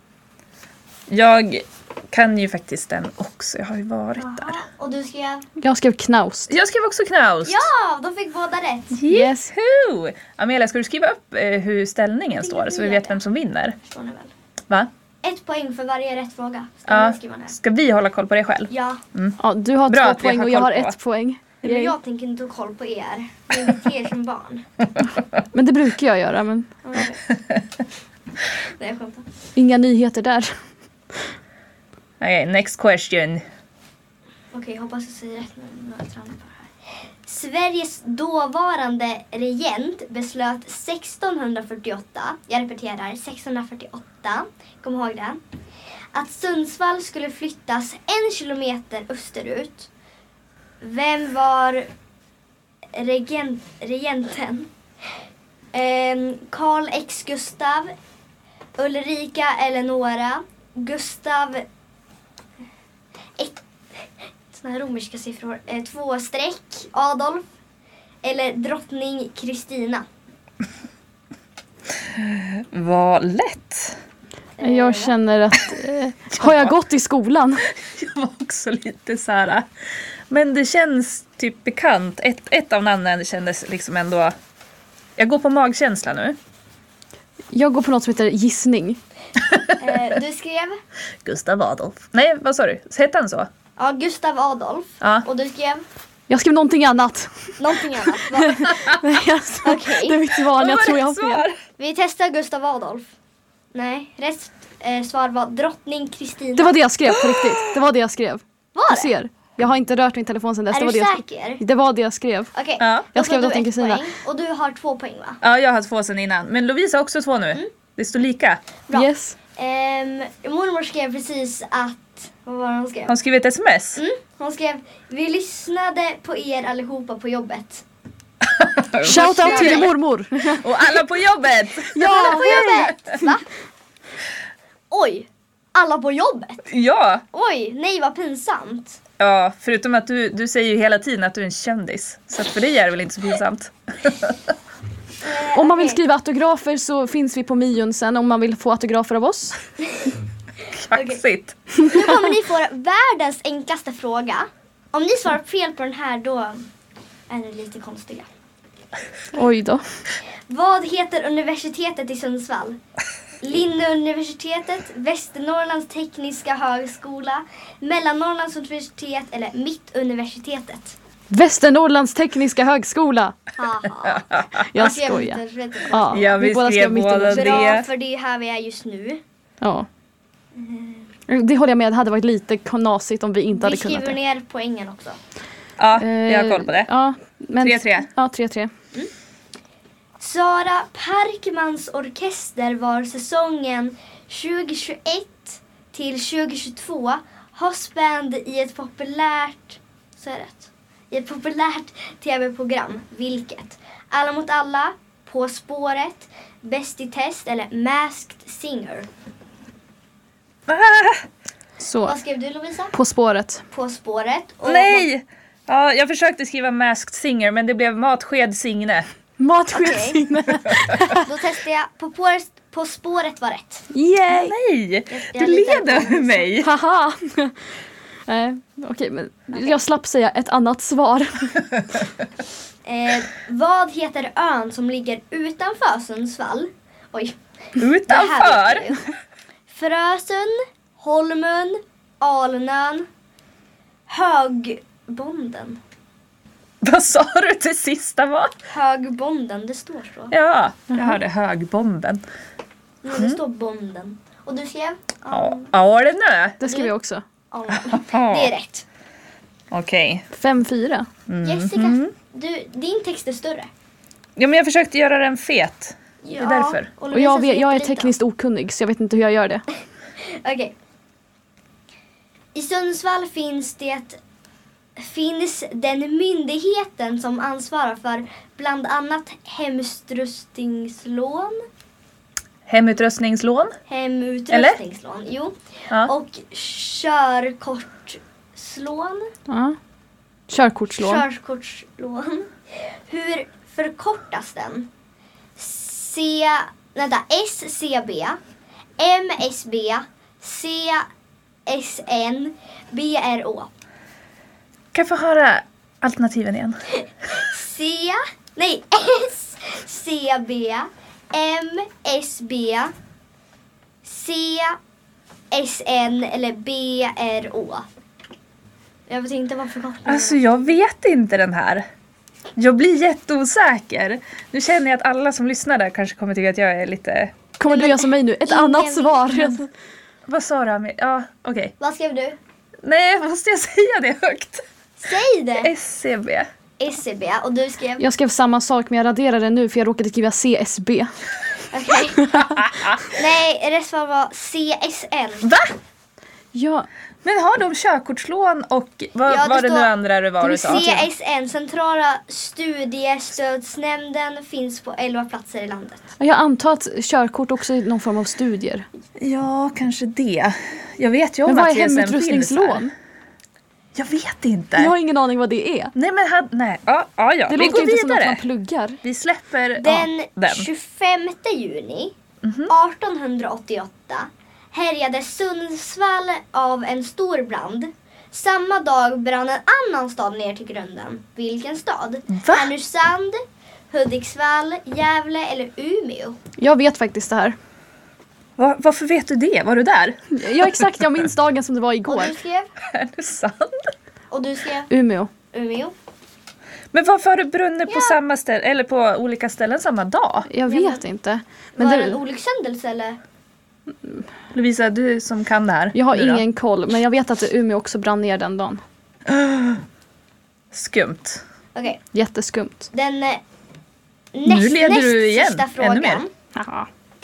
Jag kan ju faktiskt den också, jag har ju varit där. Och du skrev? Jag skrev knaust. Jag skrev också Knaust. Ja, de fick båda rätt. Yes. Who? Amelia, ska du skriva upp eh, hur ställningen Det står så vi gör vet jag. vem som vinner? Förstår ni väl? Va? Ett poäng för varje rätt fråga. Ska Ja. ni skriva ner? Ska vi hålla koll på det själv? Ja, Ja, du har Bra två att vi poäng har och jag koll har på. ett poäng. men jag tänker inte ha koll på er. Ni beter er som barn. Men det brukar jag göra. Men Ja, men jag vet. Nej, jag skämtar. inga nyheter där. Okej, next question. Okej, hoppas jag säger rätt nu när jag tränar på det här. Sveriges dåvarande regent beslöt 1648, jag repeterar 1648, kom ihåg det, att Sundsvall skulle flyttas en kilometer österut. Vem var regent, regenten? Ehm, Karl X Gustav, Ulrika Eleonora, Gustav såna här romerska siffror. Eh, två streck, Adolf. Eller drottning Kristina. Vad lätt. Eh, Jag känner att... Eh, har jag gått i skolan? Jag var också lite så här. äh. Men det känns typ bekant. Ett, ett av namnen kändes liksom ändå... Jag går på magkänsla nu. Jag går på något som heter gissning. Eh, du skrev Gustav Adolf. Nej, vad sa du? Hette han så? ja, Gustav Adolf. Ja. Och du skrev Jag skrev någonting annat. någonting annat. Va? Nej, alltså, Okej. Det är mitt svar. men Jag tror jag har fel. Vi testar Gustav Adolf. Nej, rätt eh, svar var drottning Kristina. Det var det jag skrev på riktigt. Det var det jag skrev. Du ser. Jag har inte rört min telefon sedan dess. Är du det, var det, jag skrev. säker? det var det jag skrev. Okej. Ja. då får Jag skrev du drottning ett Kristina. poäng Och du har två poäng va? Ja, jag har två sen innan. Men Lovisa har också två nu. Det står lika. Bra. Yes. Ehm, mormor skrev precis att, vad var det hon skrev? Hon skrev ett sms. Mm, hon skrev, vi lyssnade på er allihopa på jobbet. Shout out till din mormor. Och alla på jobbet! alla på jobbet! Va? Oj, alla på jobbet? Ja, Oj, nej vad pinsamt. ja förutom att du, du säger ju hela tiden att du är en kändis. Så att för dig är det väl inte så pinsamt. Eh, Om man vill okej. skriva autografer så finns vi på Mion sen om man vill få autografer av oss. Kaxigt. Nu kommer ni få världens enklaste fråga. Om ni svarar fel på den här då är ni lite konstiga. Oj då. Vad heter universitetet i Sundsvall? Linnéuniversitetet, Västernorrlands tekniska högskola, Mellannorrlands universitet eller Mittuniversitetet? Västernorrlands tekniska högskola. Haha. Jag skrev skojar. inte rätt. Ja, Ja, vi skrev mitt båda under. det. Bra, för det är här vi är just nu. Ja. Det håller jag med, det hade varit lite knasigt om vi inte Vi hade kunnat skriver det. ner poängen också. Ja, vi har koll på Eh, det. Ja, men, 3-3. Ja, 3-3. Sara Parkmans orkester var säsongen 2021 till 2022 hospband i ett populärt, så är det, rätt? i ett populärt tv-program. Vilket? Alla mot alla, På spåret, Bäst i test eller Masked Singer. Ah, Så, Vad skrev du Lovisa? På spåret. På spåret. Och nej! Ja, jag försökte skriva Masked Singer men det blev Matsked Signe. Matskedssinne. Då testar jag. På, på, på spåret var rätt. Yay! Nej! Du jag litar leder över mig. Haha! Nej, okej men jag slapp säga ett annat svar. Eh, vad heter ön som ligger utanför Sundsvall? Oj. Det här vet Utanför! du. Frösön, Holmen, Alnön, Högbonden. Vad sa du till sista var? Högbonden, det står så. Ja, jag hörde högbomben. Nej, Mm. det står bonden. Och du skrev? Ja, ja det nu. Det skrev jag också. Alnön. Det är rätt. Okej. 5-4. Jessica, du, din text är större. Ja, men jag försökte göra den fet. Ja, är därför. Och jag, Lovisa vet, jag är skrev lite. tekniskt okunnig så jag vet inte hur jag gör det. Okej. I Sundsvall finns det finns den myndigheten som ansvarar för bland annat hemstrustningslån, Hemutrustningslån. hemutrustningslån, jo, Ja. och körkortslån, Ja. Körkortslån. körkortslån. Hur förkortas den? C, vänta, SCB, MSB, CSN, BRÅ. Kan jag få höra alternativen igen? C, nej S, C, B, M, S, B, C, S, N eller B, R, O. Jag vet inte vad förkortningen Alltså jag vet inte den här. Jag blir jätteosäker. Nu känner jag att alla som lyssnar där kanske kommer tycka att jag är lite... Kommer du göra som mig nu? Ett Ingen annat vet. svar. Vad sa du Amir? Ja, okej. Vad skrev du? Nej, måste jag säga det högt? Säg det! SCB. S, C, B och du skrev? Jag skrev samma sak men jag raderade det nu för jag råkade skriva CSB. Okej. nej, rätt svar var C, S, N. Va? Ja, Men har de körkortslån och vad Ja, det var det nu står- andra det var du sa? CSN, Centrala studiestödsnämnden, finns på 11 platser i landet. jag antar att körkort också är någon form av studier. Ja, kanske det. Jag vet ju om Men vad att är CSN finns här. hemutrustningslån? Jag vet inte. Jag har ingen aning vad det är. Nej men han, nej. Ja, ja, ja. Det vi låter går inte som något man vidare. pluggar. Vi släpper Den, ja, den. Mhm. 25 juni 1888 härjades Sundsvall av en stor brand. Samma dag brann en annan stad ner till grunden. Vilken stad? Va? Härnösand, Hudiksvall, Gävle eller Umeå? Jag vet faktiskt det här. Va, varför vet du det? Var du där? Ja exakt, jag minns dagen som det var Och igår. du skrev? Är det sant? Och du skrev Umeå. Umeå? Men varför har det brunnit på Ja. samma ställe, eller på olika ställen samma dag? Jag Ja, vet inte. Men Var det det, en olyckshändelse eller? Lovisa, du som kan det här. Jag har du då? ingen koll men jag vet att Umeå också brann ner den dagen. Skumt. Okej, Jätteskumt. den eh, näst, leder näst du igen. sista Ännu frågan. mer. Jaha.